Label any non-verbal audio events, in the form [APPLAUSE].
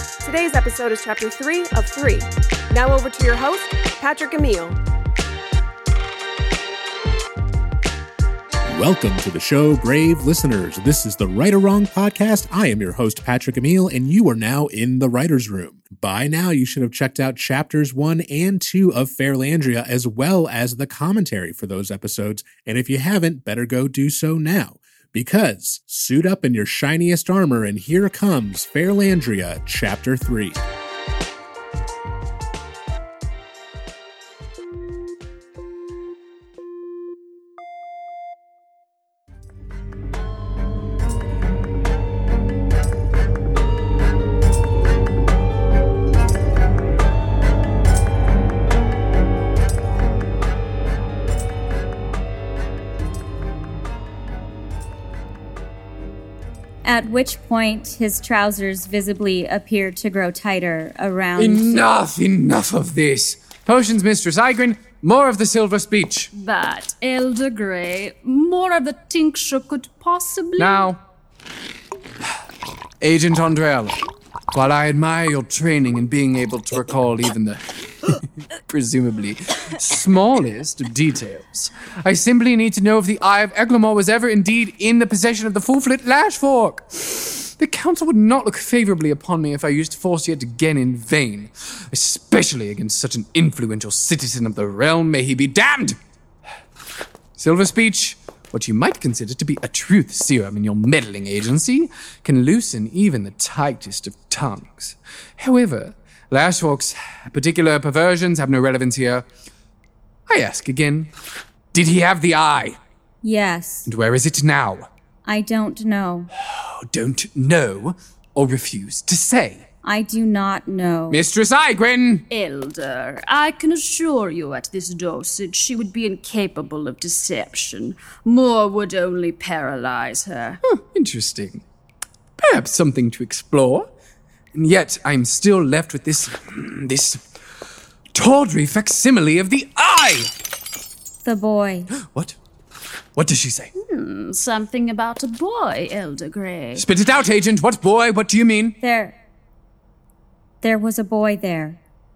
Today's episode is chapter three of three. Now over to your host, Patrick Emile. Welcome to the show, brave listeners. This is the Right or Wrong podcast. I am your host, Patrick Emile, and you are now in the writer's room. By now, you should have checked out chapters one and two of Fairlandria, as well as the commentary for those episodes. And if you haven't, better go do so now. Because suit up in your shiniest armor, and here comes Fairlandria, chapter three. At which point, his trousers visibly appeared to grow tighter around. Enough, enough of this. Potions, Mistress Igrin, more of the silver speech. But, Elder Grey, more of the tincture could possibly. Now, Agent Andrell, while I admire your training in being able to recall even the [LAUGHS] presumably smallest of details, I simply need to know if the Eye of Eglamour was ever indeed in the possession of the full-flit Lashfork. The Council would not look favorably upon me if I used force yet again in vain, especially against such an influential citizen of the realm. May he be damned! Silver speech, what you might consider to be a truth serum in your meddling agency, can loosen even the tightest of tongues. However, Lashwalk's particular perversions have no relevance here. I ask again Did he have the eye? Yes, And where is it now? I don't know. I don't know or refuse to say. I do not know. Mistress Igrin! Elder, I can assure you at this dosage she would be incapable of deception. More would only paralyze her. Hmm. Interesting. Perhaps something to explore. And yet, I'm still left with this. [CLEARS THROAT] this. tawdry facsimile of the eye! The [GASPS] boy. What? What does she say? Hmm, Something about a boy, Elder Grey. Spit it out, agent. What boy? What do you mean? There. There was a boy there.